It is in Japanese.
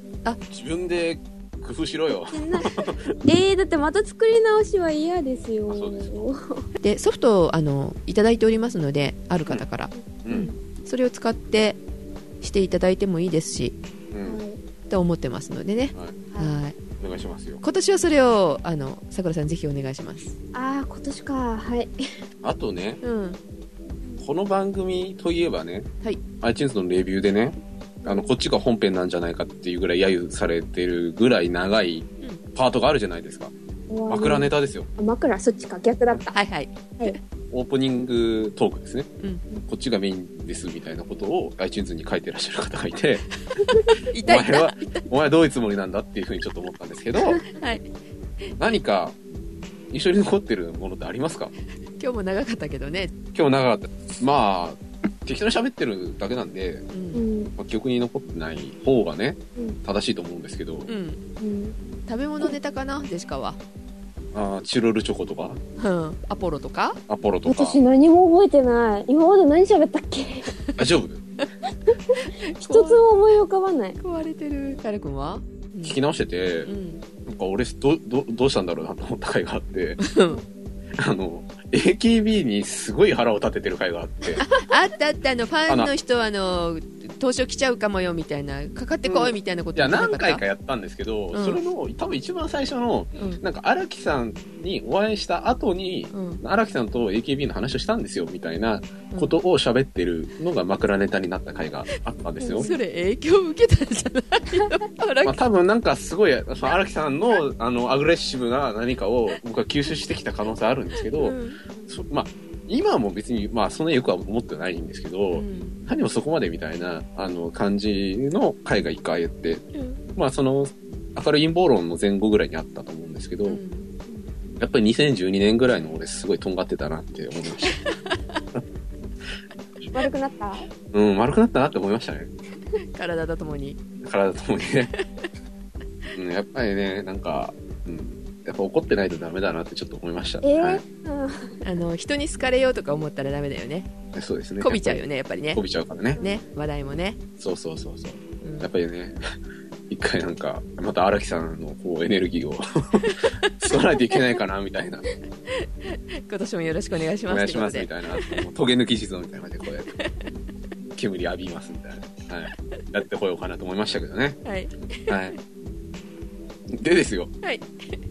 自分で工夫しろよ。えー、だってまた作り直しは嫌ですよあそうですかでソフトをあのいただいておりますのである方から、うん。それを使ってしていただいてもいいですしうん。と思ってますのでね、はいはいはいお願いしますよ。今年はそれをあのさくらさんぜひお願いしますああ今年かはいあとね、うんこの番組といえばね、はい iTunes のレビューでね、あの、こっちが本編なんじゃないかっていうぐらい揶揄されてるぐらい長いパートがあるじゃないですか。枕ネタですよ。あ枕そっちか逆だったはいはいオープニングトークですね。うんこっちがメインですみたいなことを iTunes に書いてらっしゃる方がいて、お痛い前は、お前はどういうつもりなんだっていうふうにちょっと思ったんですけど、 はい何か一緒に残ってるものってありますか今日も長かったけどね、今日長かった。まあ、適当に喋ってるだけなんで、ううんんまあ記憶に残ってない方がね、うん正しいと思うんですけど、うん、うん食べ物ネタかなジェシカは、あーチロルチョコとかうん、アポロとかアポロとか私何も覚えてない今まで何喋ったっけ大丈夫一つも思い浮かばない壊れてるカル君はうん聞き直しててう、んなんか俺どどどうしたんだろうなと思った回があってうん あの AKB にすごい腹を立ててる回があってあったあったあのファンの人はあの東証来ちゃうかもよみたいなかかってこいみたいなこいとや、じゃな何かった回かやったんですけど、うんそれの、多分一番最初の、うんなんか荒木さんにお会いした後に、うん荒木さんと AKB の話をしたんですよ、みたいなことを喋ってるのが枕ネタになった回があったんですよ。それ影響受けたんじゃないの荒木まあ、多分なんかすごい、その荒木さんの、あの、アグレッシブな何かを僕は吸収してきた可能性あるんですけど、うんそまあ、今も別に、まあ、そんなによくは思ってないんですけど、うん何もそこまでみたいな、あの、感じの回が一回あって、うんまあ、その、明るい陰謀論の前後ぐらいにあったと思うんですけど、うんやっぱり2012年ぐらいの俺すごいとんがってたなって思いました。悪くなったうん、丸くなったなって思いましたね。体とともに体ともにね。うん、やっぱりね、なんか、うん、やっぱ怒ってないとダメだなってちょっと思いました。えーはい。うんあの人に好かれようとか思ったらダメだよねそうですね。こびちゃうよね。ねやっぱりねこびちゃうからね。ね話題もね、そうそうそうそう。うんやっぱりね、 一回なんか、また荒木さんのこうエネルギーを 使わないといけないかな、みたいな。今年もよろしくお願いしおます願いします、といみうこたいな。もうトゲ抜き地蔵みたいな感じでこうやって、煙浴びますみたいな。はい。やってこようかなと思いましたけどね。とではいはい。でですよ。はい